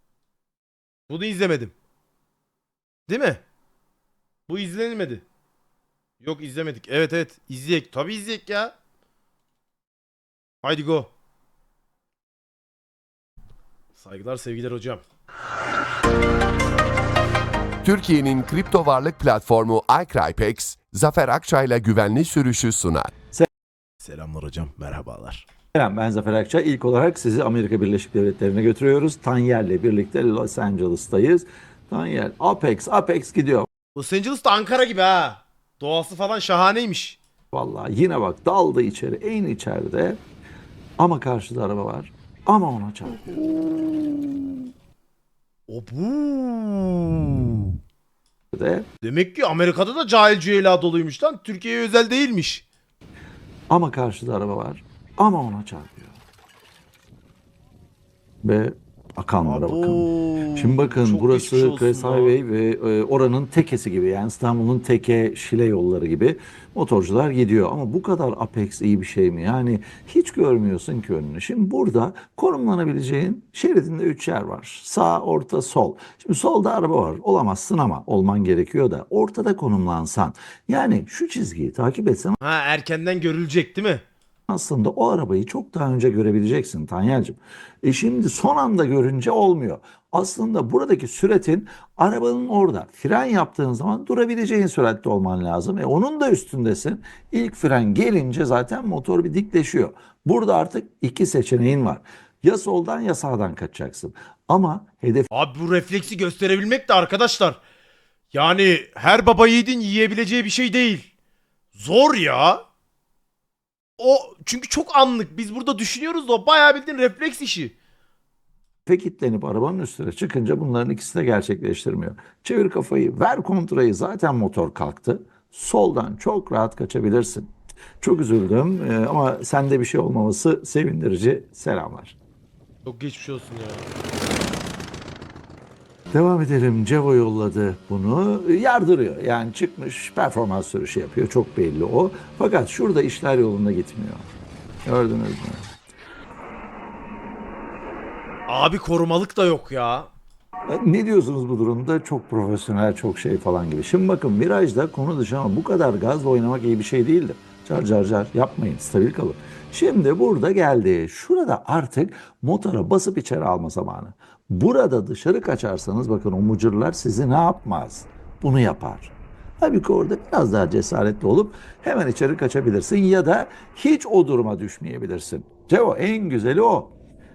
Bunu izlemedim. Değil mi? Bu izlenmedi. Yok izlemedik. Evet evet. İzleyek. Tabii izleyek ya. Haydi go. Saygılar sevgiler hocam. Türkiye'nin kripto varlık platformu iCrypex, Zafer Akçay'la güvenli sürüşü sunar. Selamlar hocam. Merhabalar. Selam ben Zafer Akçay. İlk olarak sizi Amerika Birleşik Devletleri'ne götürüyoruz. Tanyer'le birlikte Los Angeles'tayız. Tanyer, Apex, Apex gidiyor. Los Angeles da Ankara gibi ha. Doğası falan şahaneymiş. Vallahi yine bak daldı içeri, en içeride. Ama karşıda araba var. Ama ona çarpıyor. Obu. De. Demek ki Amerika'da da cahil cühela doluymuş lan. Türkiye'ye özel değilmiş. Ama karşıda araba var. Ama ona çarpıyor. Ve akanlara bakın. Şimdi bakın Çok burası geçmiş olsun Kres ya. Highway ve e, oranın tekesi gibi yani İstanbul'un teke şile yolları gibi motorcular gidiyor. Ama bu kadar Apex iyi bir şey mi? Yani hiç görmüyorsun ki önünü. Şimdi burada konumlanabileceğin şeridinde üç yer var. Sağ, orta, sol. Şimdi solda araba var. Olamazsın ama olman gerekiyor da ortada konumlansan. Yani şu çizgiyi takip etsen Ha erkenden görülecek değil mi? Aslında o arabayı çok daha önce görebileceksin Tanyel'cim. E şimdi son anda görünce olmuyor. Aslında buradaki süratin arabanın orada fren yaptığın zaman durabileceğin süratte olman lazım. E onun da üstündesin. İlk fren gelince zaten motor bir dikleşiyor. Burada artık iki seçeneğin var. Ya soldan ya sağdan kaçacaksın. Ama hedef Abi bu refleksi gösterebilmek de arkadaşlar. Yani her baba yiğidin yiyebileceği bir şey değil. Zor ya. O çünkü çok anlık. Biz burada düşünüyoruz da o bayağı bildiğin refleks işi. Ve kilitlenip arabanın üstüne çıkınca bunların ikisi de gerçekleştirmiyor. Çevir kafayı, ver kontrayı zaten motor kalktı. Soldan çok rahat kaçabilirsin. Çok üzüldüm e, ama sende bir şey olmaması sevindirici. Selamlar. Çok geçmiş olsun ya. Devam edelim. Cevo yolladı bunu. Yardırıyor. Yani çıkmış performans sürüşü yapıyor. Çok belli o. Fakat şurada işler yolunda gitmiyor. Gördünüz mü? Abi korumalık da yok ya. Ne diyorsunuz bu durumda? Çok profesyonel, çok şey falan gibi. Şimdi bakın virajda konu dışı ama bu kadar gazla oynamak iyi bir şey değildir. Car car car yapmayın, stabil kalın. Şimdi burada geldi. Şurada artık motora basıp içeri alma zamanı. Burada dışarı kaçarsanız bakın o mucurlar sizi ne yapmaz? Bunu yapar. Tabii ki orada biraz daha cesaretli olup hemen içeri kaçabilirsin ya da hiç o duruma düşmeyebilirsin. Cevo en güzeli o.